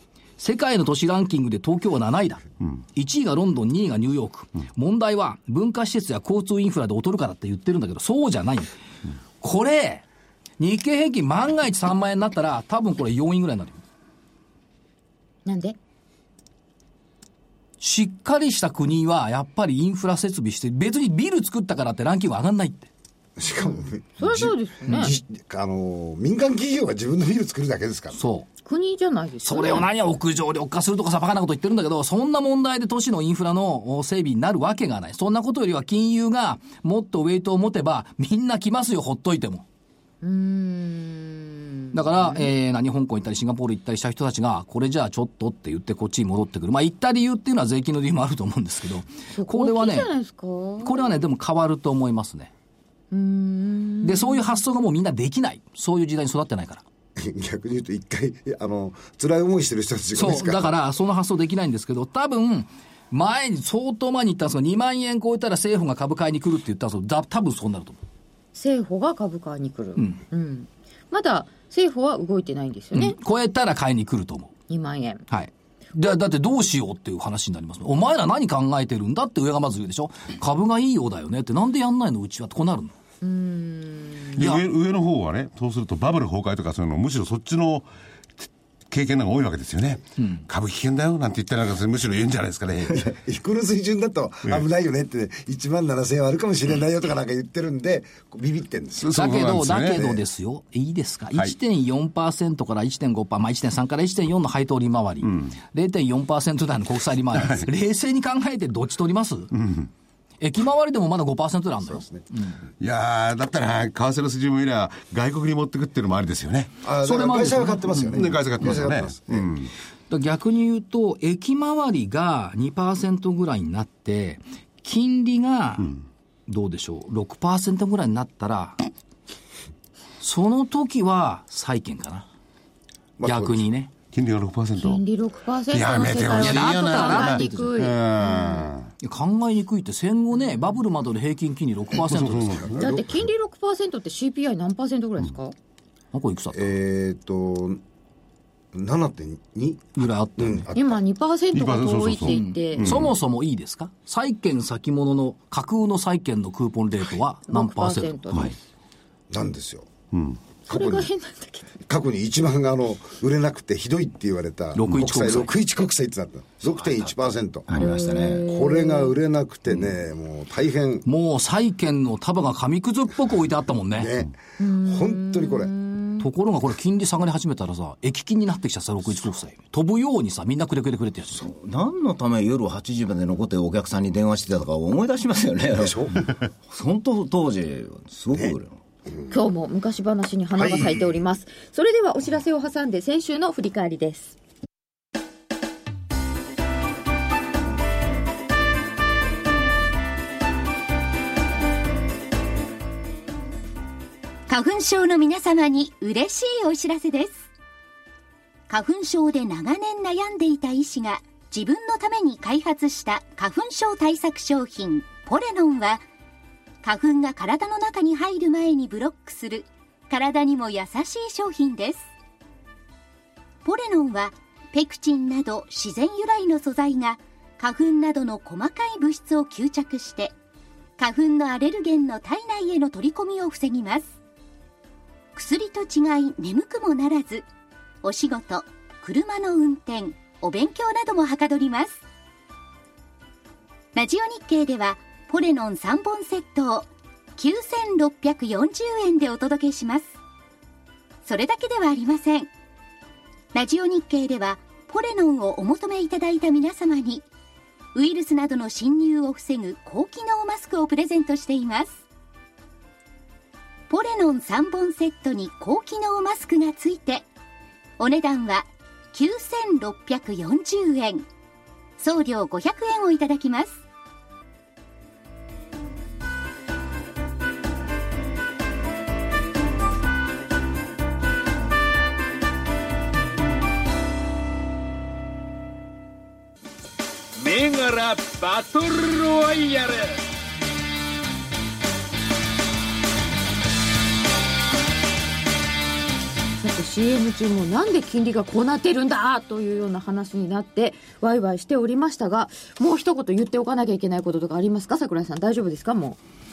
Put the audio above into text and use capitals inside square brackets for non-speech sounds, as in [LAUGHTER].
世界の都市ランキングで東京は7位だ。1位がロンドン、2位がニューヨーク。問題は、文化施設や交通インフラで劣るからって言ってるんだけど、そうじゃない。これ、日経平均万が一3万円になったら、多分これ4位ぐらいになるよ。なんでしっかりした国は、やっぱりインフラ設備して、別にビル作ったからってランキング上がんないって。 [LAUGHS] しかもねそりゃそうですよねじあの民間企業が自分のビル作るだけですからそう。国じゃないですそれを何や屋上緑化するとかさ、バカなこと言ってるんだけど、そんな問題で都市のインフラのお整備になるわけがない。そんなことよりは金融がもっとウェイトを持てば、みんな来ますよ、ほっといても。だから、えー、何、香港行ったり、シンガポール行ったりした人たちが、これじゃあちょっとって言って、こっちに戻ってくる。まあ、行った理由っていうのは税金の理由もあると思うんですけど、これは大ねきいじゃ、ないですかここれはね、でも変わると思いますね。で、そういう発想がもうみんなできない。そういう時代に育ってないから。 [LAUGHS] 逆に言うと一回あの辛い思いしてる人たちがそですう、だから、その発想できないんですけど、多分、前に、相当前に言ったんですが、2万円超えたら政府が株買いに来るって言ったんですよ。だ多分そうなると思う。政府が株価に来る、うんまだ政府は動いてないんですよね、超えたら買いに来ると思う。 2万円はい。だだってどうしようっていう話になりますねお前ら何考えてるんだって上がまず言うでしょ株がいいようだよねってなんでやんないのうちはってこうなるので上上の方はね、そうするとバブル崩壊とかそういうの、むしろそっちのて経験の方が多いわけですよね。株危険だよなんて言ったりなんかするむしろ言うんじゃないですかね。 [LAUGHS] イクル水準だと危ないよねって、1万7000円はあるかもしれないよとかなんか言ってるんで、こうビビってんですよ。だけど、そうなんだですよねけどですよ、いいですか、はい1.4%から1.5%、まあ、1.3から1.4の配当利回り、0.4%台の国債利回り、冷静に考えてどっち取ります、駅回りでもまだ5%なんだよ。いやー、だったら、為替の筋もいりゃ、外国に持ってくっていうのもありですよね。あそれもあるんで会す社よは買ってますよね。ね会社買ってますよね会社買ってだかますら逆に言うと、駅回りが2%ぐらいになって、金利がどうでしょう、6%ぐらいになったら、その時は債券かな。まあ逆にね。金利が6%金利6%やめてほしいよのな世界はだって低いいや考えにくいって戦後ね、バブルまでの平均金利6%ですから。だって金利6%って CPI 何パーセントぐらいですか、あ、これいくつだったえーっと、7.2? ぐらいあったうよんね。、あ今2%が遠いって言って、そもそもいいですか債券先物の、架空の債券のクーポンレートは何パーセント6%はい。なんですよ。そ過れ去がに、変なんだけど。過去に一番あの、売れなくてひどいって言われた、 61国債61国債ってなったの。6.1%。ありましたね。これが売れなくてね、もう大変、もう債券の束が紙くずっぽく置いてあったもんね。ね、本当にこれ、ところがこれ金利下がり始めたらさ、駅金になってきちゃった61国債。飛ぶようにさ、みんなくれくれくれってやつ。何のため夜8時まで残ってお客さんに電話してたとか思い出しますよね。でしょ本当当時、すごく売れ今日も昔話に花が咲いております、それではお知らせを挟んで先週の振り返りです花粉症の皆様に嬉しいお知らせです花粉症で長年悩んでいた医師が自分のために開発した花粉症対策商品ポレノンは花粉が体の中に入る前にブロックする体にも優しい商品ですポレノンはペクチンなど自然由来の素材が花粉などの細かい物質を吸着して花粉のアレルゲンの体内への取り込みを防ぎます薬と違い眠くもならずお仕事車の運転お勉強などもはかどりますラジオ日経ではポレノン3本セットを9640円でお届けしますそれだけではありませんラジオ日経ではポレノンをお求めいただいた皆様にウイルスなどの侵入を防ぐ高機能マスクをプレゼントしていますポレノン3本セットに高機能マスクがついてお値段は9640円送料500円をいただきます銘柄バトルロワイヤルさて CM 中もなんで金利がこうなってるんだというような話になってワイワイしておりましたがもう一言言っておかなきゃいけないこととかありますか桜井さん大丈夫ですかも